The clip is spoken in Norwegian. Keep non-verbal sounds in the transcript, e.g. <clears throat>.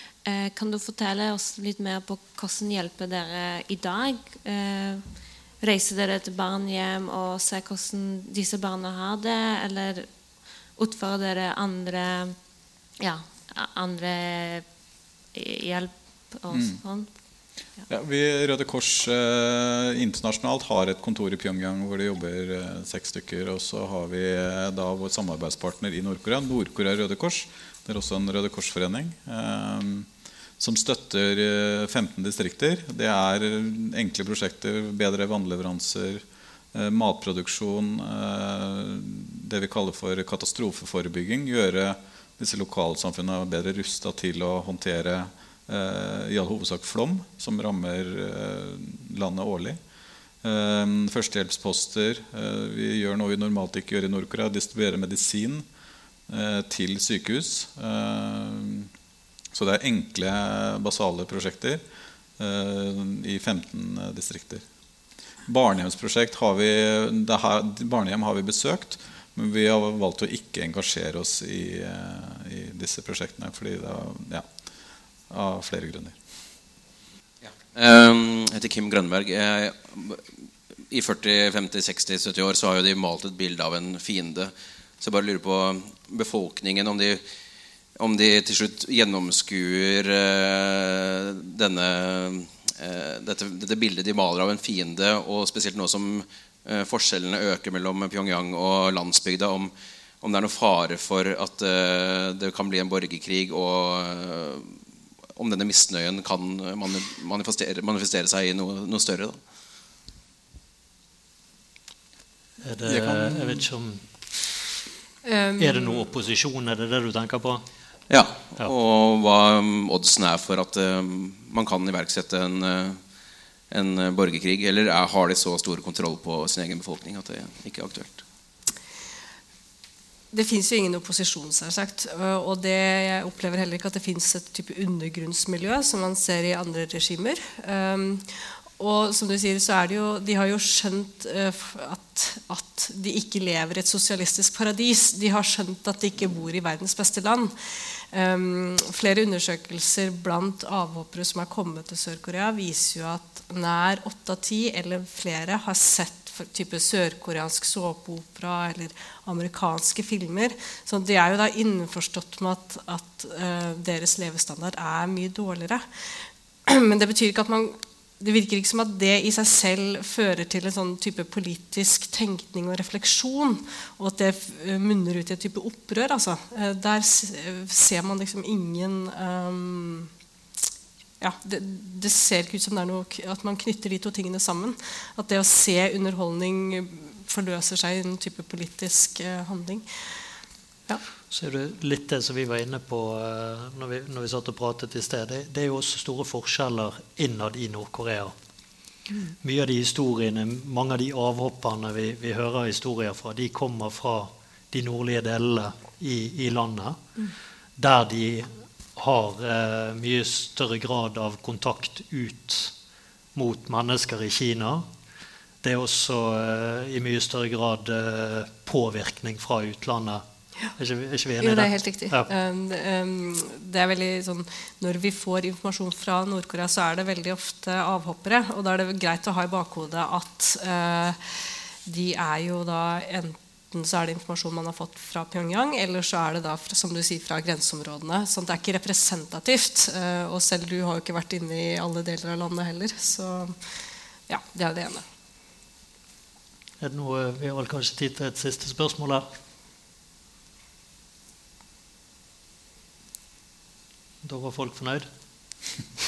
Uh, kan du fortelle oss litt mer på hvordan hjelper dere i dag? reiser dere til barnehjem og ser hvordan disse barna har det, eller utfører dere andre, ja, andre hjelp og mm. sånn. Ja. Ja, vi Røde Kors eh, internasjonalt har et kontor i Pyongyang hvor det jobber eh, seks stykker. Og så har vi eh, da vår samarbeidspartner i Nord-Korea, Nord-Korea Røde Kors. Det er også en Røde Kors-forening eh, som støtter 15 eh, distrikter. Det er enkle prosjekter, bedre vannleveranser, eh, matproduksjon, det vi kaller for katastrofeforebygging. Gjøre disse lokalsamfunnene er bedre rusta til å håndtere eh, i all hovedsak flom, som rammer eh, landet årlig. Eh, førstehjelpsposter. Eh, vi gjør noe vi normalt ikke gjør i Nord-Korea. Distribuerer medisin til sykehus. Eh, så det er enkle, basale prosjekter i 15 distrikter. Barnehjemsprosjekt har vi, her, barnehjem har vi besøkt. Men vi har valgt å ikke engasjere oss i, eh, i disse prosjektene fordi det er, ja, av flere grunner. Ja. Ehm, jeg heter Kim Grønberg. I 40, 50, 60, 70 år så har jo de malt et bilde av en fiende. Så jeg bare lurer på befolkningen om de, om de til slutt gjennomskuer uh, denne, uh, dette, dette, bildet de maler av en fiende, og spesielt nå som Eh, forskjellene øker mellom Pyongyang og landsbygda. Om, om det er noen fare for at uh, det kan bli en borgerkrig, og uh, om denne misnøyen kan manifestere, manifestere seg i noe, noe større. Da. Er det, jeg vet ikke om um, Er det noe opposisjon? Er det det du tenker på? Ja. Og hva oddsen er for at man kan iverksette en en eh, borgerkrig? Eller er, har de så stor kontroll på sin egen befolkning at det ikke er aktuelt? Det fins jo ingen opposisjon, selvsagt. Og det, jeg opplever heller ikke at det fins et type undergrunnsmiljø som man ser i andre regimer. Um, og som du sier, så er det jo, De har jo skjønt uh, at, at, de ikke lever i et sosialistisk paradis. De har skjønt at de ikke bor i verdens beste land. Um, flere undersøkelser blant avhoppere som er kommet til Sør-Korea, viser jo at nær åtte av ti eller flere har sett type sørkoreansk såpeopera eller amerikanske filmer. Så de er jo da innforstått med at, at uh, deres levestandard er mye dårligere. <clears throat> Men det betyr ikke at man det virker ikke som at det i seg selv fører til en sånn type politisk tenkning og refleksjon, og at det eh, munner ut i et type opprør. Altså. Eh, der ser man liksom ingen um, ja, det, det, ser ikke ut som det er noe, at man knytter de to tingene sammen. At det å se underholdning forløser seg i en type politisk uh, handling. Ja. Så er det litt det som vi var inne på uh, når, vi, når, vi, satt og pratet i sted. Det, det er jo også store forskjeller innad i Nord-Korea. Mm. Mye av de historiene, Mange av de avhopperne vi, vi, hører historier fra, de kommer fra de nordlige delene i, i landet. Mm. Der de har eh, mye større grad av kontakt ut mot mennesker i Kina. det er også eh, i mye større grad eh, påvirkning fra utlandet. <laughs> Er ikke, er ikke vi enige Jo, det er helt riktig. Ja. Um, um, det er veldig sånn, når vi får informasjon fra Nord-Korea, så er det veldig ofte avhoppere. Og da er det greit å ha i bakhodet at uh, de er jo da enten så er det informasjon man har fått fra Pyongyang, eller så er det da fra, som du sier, fra grenseområdene. at det er ikke representativt. Uh, og selv du har jo ikke vært inne i alle deler av landet heller. Så ja, det er det ene. Er det noe, vi har vel kanskje tid til et siste spørsmål her. Da var folk fornøyd.